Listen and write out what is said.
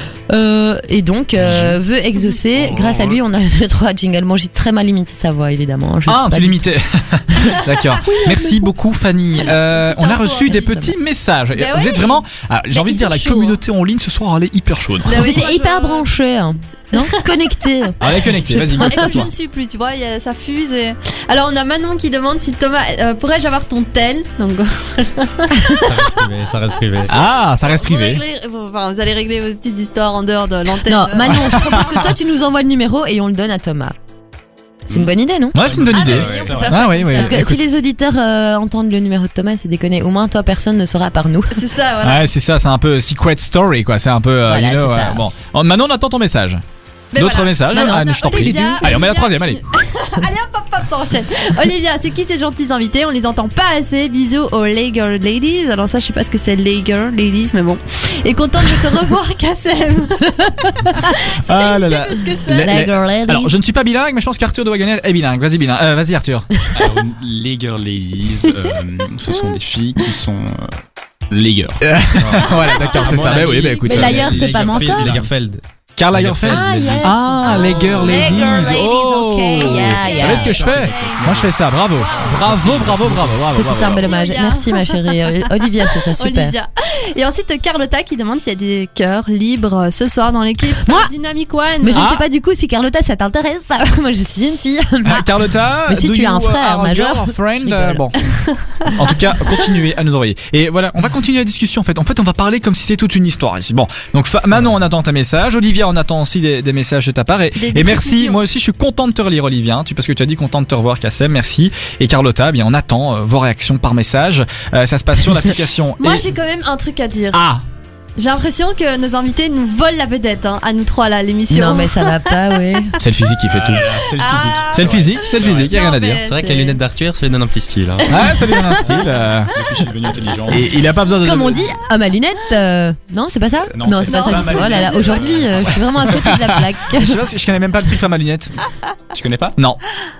Euh, et donc euh, veut exaucer. Oh, Grâce à lui on a eu deux, trois jingles. Moi j'ai très mal imité sa voix évidemment. hein. Je Ah, suis pas tu du- l'imitais. D'accord. Merci beaucoup, Fanny. Euh, on a info, reçu des merci, petits messages. Ben Vous oui. êtes vraiment. ah, J'ai Ben, envie de ils dire, sont la chauds, communauté en ligne ce soir, elle est hyper chaude. Bah On oui, moi, était je- hyper branchés. hein. Non connectés. Allez, connecté, vas-y, Et comme je toi ne suis plus, tu vois, il y a- ça fuse. et- Alors, on a Manon qui demande si Thomas, euh, pourrais-je avoir ton tel Donc, Ça reste privé, ça reste privé. Ah, ça reste vous, privé. réglez- vous- enfin, vous allez régler vos petites histoires en dehors de l'antenne. Non Euh, Manon je propose que toi tu nous envoies le numéro et on le donne à Thomas. C'est une bonne idée non Ouais, c'est une bonne Ah, idée. bah oui, on peut Ah, faire ça oui, comme Mm. oui, ça. Parce que si Écoute. les auditeurs euh, entendent le numéro de Thomas c'est déconné. Au moins toi personne ne saura par nous. C'est ça, voilà. Ouais, c'est ça, c'est un peu secret story, quoi. C'est un peu. euh, Voilà, you know, c'est ça. Ben euh, bon. Oh, Maintenant, on attend ton message. Mais D'autres voilà. messages Manon, Anne, Ah, je t'en prie. Olivia, Allez, on met la Olivia troisième, allez. qui- allez, hop, hop, hop, ça enchaîne. Olivia, c'est qui ces gentils invités On les entend pas assez. Bisous aux Lager Ladies. Alors, ça, je sais pas ce que c'est Lager Ladies, mais bon. Et contente de te revoir, Kassem. Ah là Indiquez là. ce que Les- c'est. La les- girl lady. Alors, je ne suis pas bilingue, mais je pense qu'Arthur doit gagner. est bilingue, vas-y, bilingue. Euh, vas-y, Arthur. Alors, les girl ladies, euh, ce sont des filles qui sont euh, les girls. voilà, d'accord, c'est Ah, mon ça. Bah avis, oui, bah écoute. Mais ça, l'ailleurs, merci. c'est pas menteur. Lagerfeld. Karl Lagerfeld. Ah, yes. Ah, les girl Les ladies. girl ladies, oh. ok, yeah, Vous yeah. savez ce que je fais ah. Moi, je fais ça. Bravo. Bravo, bravo, bravo, bravo. C'était un bravo. bel hommage. Olivia. Merci ma chérie. Oli- Olivia, c'est ça, super. Olivia. Et ensuite, Carlotta qui demande s'il y a des cœurs libres ce soir dans l'équipe. Euh, Moi Dynamic One. Mais je ne Ah. sais pas du coup si Carlotta ça t'intéresse. ça. Moi je suis une fille. Ah, Carlotta, Mais si do tu as un you, uh, frère are a majeur, girl or friend, je euh, rigole. bon. En tout cas, continuez à nous envoyer. Et voilà, on va continuer la discussion en fait. En fait, on va parler comme si c'était toute une histoire ici. Bon, donc Fa- Manon, on attend ta message. Olivia, on attend aussi des, des messages de ta part. Et, Des- et des merci. précisions. Moi aussi, je suis content de te relire, Olivia. hein, tu, parce que tu as dit content de te revoir, Kassem. Merci. Et Carlotta, eh bien, on attend euh, vos réactions par message. Euh, ça se passe sur l'application. Moi, et- j'ai quand même un truc à dire. Ah, J'ai l'impression que nos invités nous volent la vedette, hein, à nous trois là, à l'émission. Non mais ça va pas, ouais. c'est le physique qui fait tout. C'est le physique. Ah, C'est le physique, c'est le C'est vrai. physique, y a rien à dire. C'est vrai que les lunettes d'Arthur, ça lui donne un petit style. hein. Ah, ça lui donne un style. euh, Depuis, je suis devenu intelligent. et il a pas besoin de. Comme on dit, à ma lunette. euh, Non, c'est pas ça Non, c'est c'est pas pas ça ma du tout. Oh là là, lunette. aujourd'hui, euh, je suis vraiment à côté de la plaque. Je sais pas, je connais même pas le truc femme à lunettes. Tu connais pas Non.